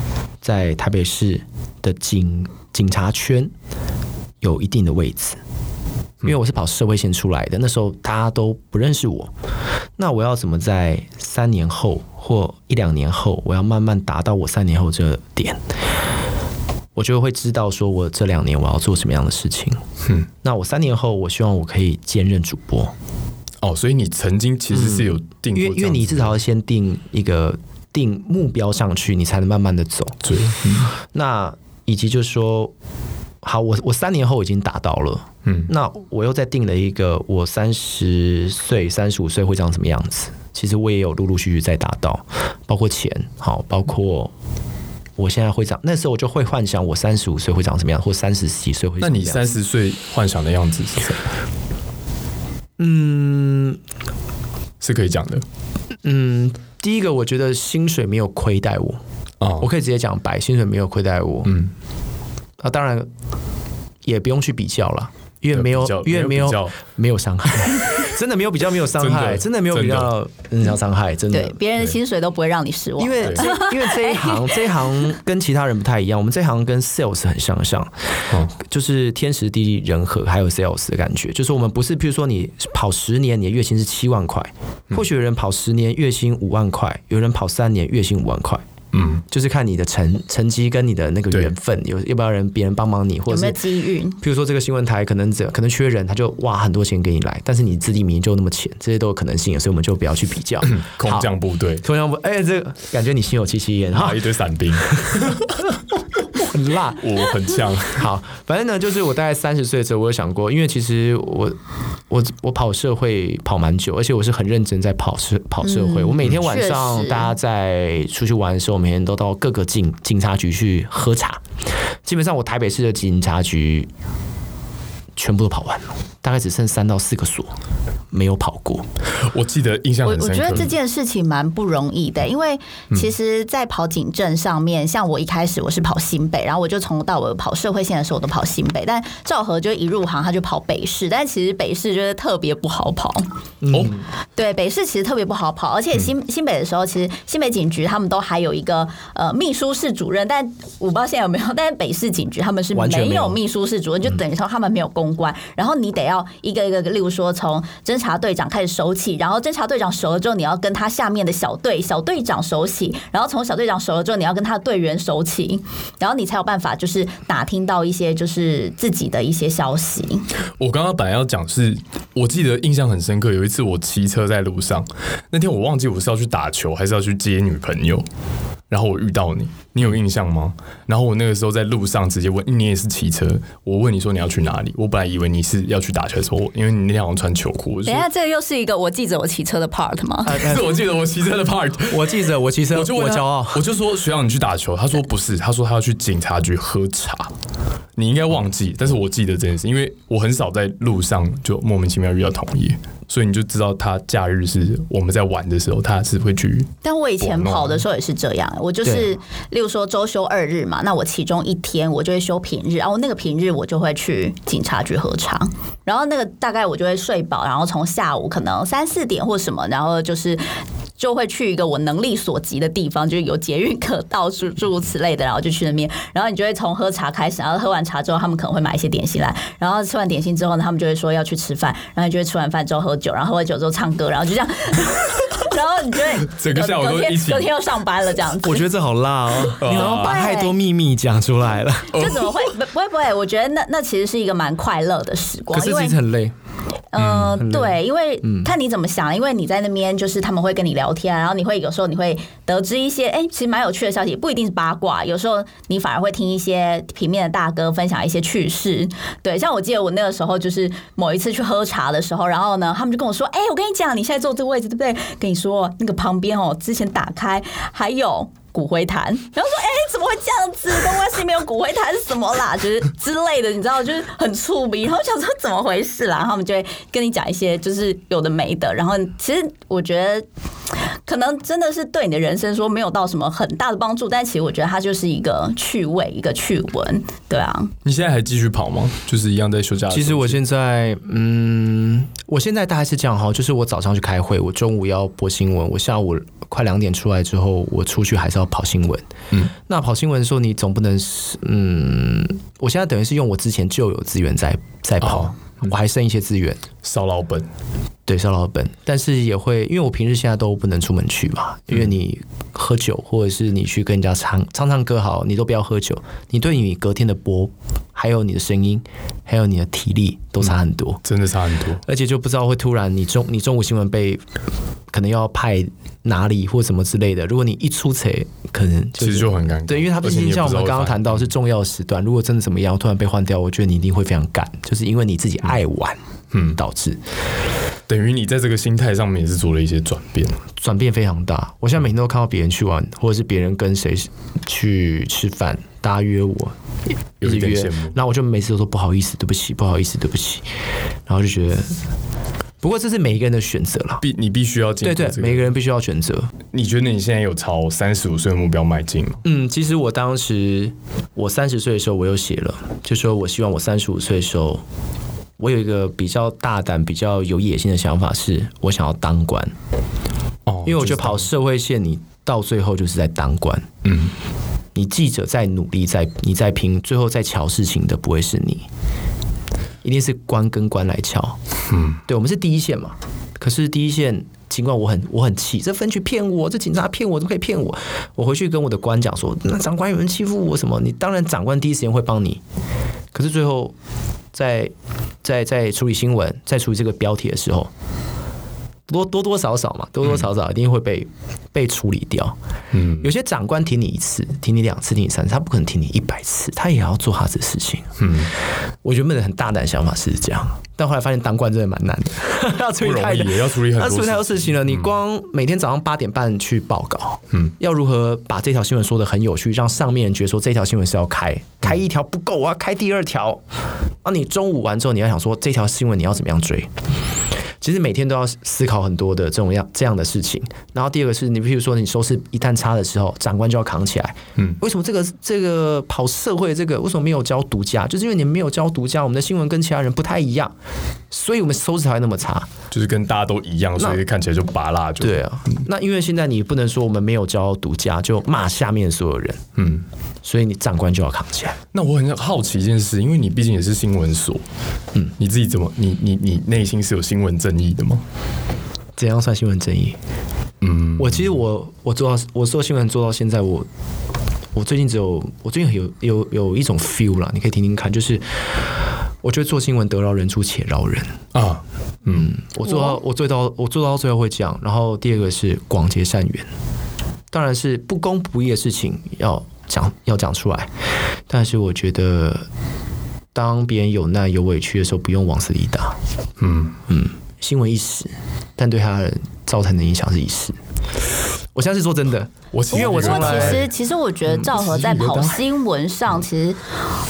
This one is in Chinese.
在台北市的警警察圈有一定的位置。因为我是跑社会线出来的，那时候大家都不认识我，那我要怎么在三年后或一两年后，我要慢慢达到我三年后这个点？我就会知道说我这两年我要做什么样的事情。嗯那我三年后，我希望我可以兼任主播，哦，所以你曾经其实是有定过这样子的，嗯因为因为你至少要先定一个定目标上去，你才能慢慢的走。对，那以及就是说，好，我我三年后已经达到了，嗯，那我又再定了一个，我三十岁、三十五岁会长什么样子？其实我也有陆陆续续在达到，包括钱，好，包括我现在会长，那时候我就会幻想我三十五岁会长什么样，或三十几岁会那长什么你样。三十岁幻想的样子是什么？嗯是可以讲的嗯，第一个我觉得薪水没有亏待我，啊我可以直接讲白，薪水没有亏待我。嗯，那、当然也不用去比较了，因为没有比较，因为没比有较没有伤害，真的没有比较，没有伤真害，的真的没有比较，真的要伤害，真对的，。别人的对薪水都不会让你失望，因为这因为这一 行这一行跟其他人不太一样，我们这一行跟 sales 很相像，哦就是天时地利人和，还有 sales 的感觉。就是我们不是，譬如说你跑十年，你的月薪是七万块，嗯或许有人跑十年月薪五万块，有人跑三年月薪五万块，嗯，就是看你的成成绩跟你的那个对缘分，有要不要人别人帮忙你，或有者没有是机遇？譬如说这个新闻台可能只可能缺人，他就哇很多钱给你来，但是你资历明明就那么浅，这些都有可能性，所以我们就不要去比 较。空降哎部队，啊同样不，哎、这个感觉你心有戚戚焉哈还有，一堆伞兵，很辣。我很像， 好，反正呢，就是我大概三十岁的时候，我有想过，因为其实我我我跑社会跑蛮久，而且我是很认真在跑社跑社会。我每天晚嗯确上实大家在出去玩的时候，我每天都到各个警警察局去喝茶。基本上我台北市的警察局全部都跑完了，大概只剩三到四个所没有跑过。我记得印象我很我深觉得这刻。件事情蛮不容易的，因为嗯其实，在跑警政上面，像我一开始我是跑新北，然后我就从头到尾跑社会线的时候我都跑新北，但赵和就一入行他就跑北市，但其实北市就是特别不好跑。嗯哦，对，北市其实特别不好跑，而且新新北的时候，其实新北警局他们都还有一个呃秘书室主任，但我不知道现在有没有，但是北市警局他们是完全没没有嗯有秘书室主任，就等于说他们没有公关，然后你得要一个一个，例如说从侦查队长开始熟起，然后侦查队长熟了之后，你要跟他下面的小队小队长熟起，然后从小队长熟了之后，你要跟他的队员熟起，然后你才有办法就是打听到一些就是自己的一些消息。我刚刚本来要讲是，我记得印象很深刻，有一次我骑车在路上，那天我忘记我是要去打球还是要去接女朋友，然后我遇到你，你有印象吗？然后我那个时候在路上直接问你也是骑车，我问你说你要去哪里？我本来以为你是要去打球的时候，因为你那天好像穿球裤，我就等一说下，这又是一个我记着我骑车的 part 吗？是 我记得我骑车的 part，我记啊着，我骑车，我就问他骄傲。，我就说学长你去打球，他说不是，他说他要去警察局喝茶。你应该忘记，但是我记得这件事，因为我很少在路上就莫名其妙遇到同业，所以你就知道他假日是我们在玩的时候，他是会去但我以前我弄跑的时候也是这样，我就是，例如说周休二日嘛，那我其中一天我就会休平日，然后那个平日我就会去警察局喝茶，然后那个大概我就会睡饱，然后从下午可能三四点或什么，然后就是。就会去一个我能力所及的地方，就是有捷运可到，诸诸如此类的，然后就去那边，然后你就会从喝茶开始，然后喝完茶之后，他们可能会买一些点心来，然后吃完点心之后呢，他们就会说要去吃饭，然后你就会吃完饭之后喝酒，然后喝完酒之后唱歌，然后就这样， 然后你就会整个下午都隔天一起隔天又上班了这样 子。我觉得这好辣哦， 你好像把太多秘密讲出来了， 这怎么会？哦不不会不会，我觉得那那其实是一个蛮快乐的时光可，是因为其实很累。嗯嗯、对，因为看你怎么想，因为你在那边就是他们会跟你聊天啊，然后你会有时候你会得知一些哎、其实蛮有趣的消息，不一定是八卦，有时候你反而会听一些平面的大哥分享一些趣事。对，像我记得我那个时候就是某一次去喝茶的时候，然后呢，他们就跟我说，哎、我跟你讲，你现在坐这个位置对不对？跟你说那个旁边哦，之前打开还有。骨灰坛，然后说：“哎、怎么会这样子？东关西没有骨灰坛是什么啦？ 就是之类的，你知道，就是很触鼻。然后想说怎么回事啦，然后他们就会跟你讲一些就是有的没的。然后其实我觉得，可能真的是对你的人生说没有到什么很大的帮助，但其实我觉得它就是一个趣味，一个趣闻，对啊。你现在还继续跑吗？就是一样在休假的时候。其实我现在，嗯，我现在大概是这样哈，就是我早上去开会，我中午要播新闻，我下午快两点出来之后，我出去还是要跑新闻。嗯，那跑新闻的时候，你总不能是，嗯，我现在等于是用我之前旧有资源在在跑，哦我还剩一些资源。烧老本，对，烧老本，但是也会，因为我平日现在都不能出门去嘛，因为你喝酒或者是你去跟人家唱唱唱歌好，你都不要喝酒，你对你隔天的播，还有你的声音，还有你的体力都差很多，真的差很多。而且就不知道会突然你中你中午新闻被可能要派哪里或什么之类的，如果你一出彩，可能其就实是。就很尴尬，对，因为它毕而且竟你也像不我知道们刚刚会发谈到是重要时段，如果真的怎么样突然被换掉，我觉得你一定会非常赶，就是因为你自己爱玩，嗯，导致。等于你在这个心态上面也是做了一些转变。转变非常大。我现在每天都看到别人去玩，或者是别人跟谁去吃饭，大家约我，有一点一直羡约慕，然后我就每次都说不好意思，对不起，不好意思，对不起，然后就觉得，不过这是每一个人的选择啦。必你必须要进对入对，这个。每个人必须要选择。你觉得你现在有朝三十五岁的目标迈进吗？嗯，其实我当时我三十岁的时候，我又写了，就说我希望我三十五岁的时候，我有一个比较大胆、比较有野心的想法是，我想要当官。哦，因为我觉就是得跑社会线，你到最后就是在当官。嗯，你记者在努力，在你在拼，最后在瞧事情的不会是你，一定是官跟官来瞧。嗯，对，我们是第一线嘛。可是第一线，尽管我很我很气，这分局骗我，这警察骗我，怎么可以骗我？我回去跟我的官讲说，那长官有人欺负我什么？你当然长官第一时间会帮你，可是最后在在在处理新闻，在处理这个标题的时候，多多多少少嘛，多多嗯少少一定会被、被处理掉。嗯，有些长官挺你一次，挺你两次，挺你三次，他不可能挺你一百次，他也要做他的事情。嗯，我原本的很大胆的想法是这样，但后来发现当官真的蛮难的， 要处理不容太易多也要处理很那多处理太多事嗯事情了。你光每天早上八点半去报告，嗯，要如何把这条新闻说的很有趣，让上面人觉得说这条新闻是要嗯开，开一条不够，我要开第二条。啊，你中午完之后，你要想说这条新闻你要怎么样追。其实每天都要思考很多的这种样这样的事情。然后第二个是你，譬如说你收视一旦差的时候，长官就要扛起来。嗯，为什么这个这个跑社会这个为什么没有教独家？就是因为你们没有教独家，我们的新闻跟其他人不太一样，所以我们收视才会那么差。就是跟大家都一样，所以看起来就拔辣就对啊，那因为现在你不能说我们没有教独家，就骂下面所有人。嗯，所以你长官就要扛起来。那我很好奇一件事，因为你毕竟也是新闻所，嗯，你自己怎么，你你你内心是有新闻正义的吗？怎样算新闻正义？嗯，我其实我我做到我做新闻做到现在，我我最近只有我最近有有有一种 feel 啦，你可以听听看，就是我觉得做新闻得饶人处且饶人。啊，我做到我做到我做到最后会这样，然后第二个是广结善缘。当然是不公不义的事情要讲要讲出来。但是我觉得，当别人有难有委屈的时候，不用往死里打。嗯嗯，新闻一时，但对他人造成的影响是一时。我现在是说真的，我其实哎因为我觉得不过从来其实，其实我觉嗯得赵和在跑新闻上，其实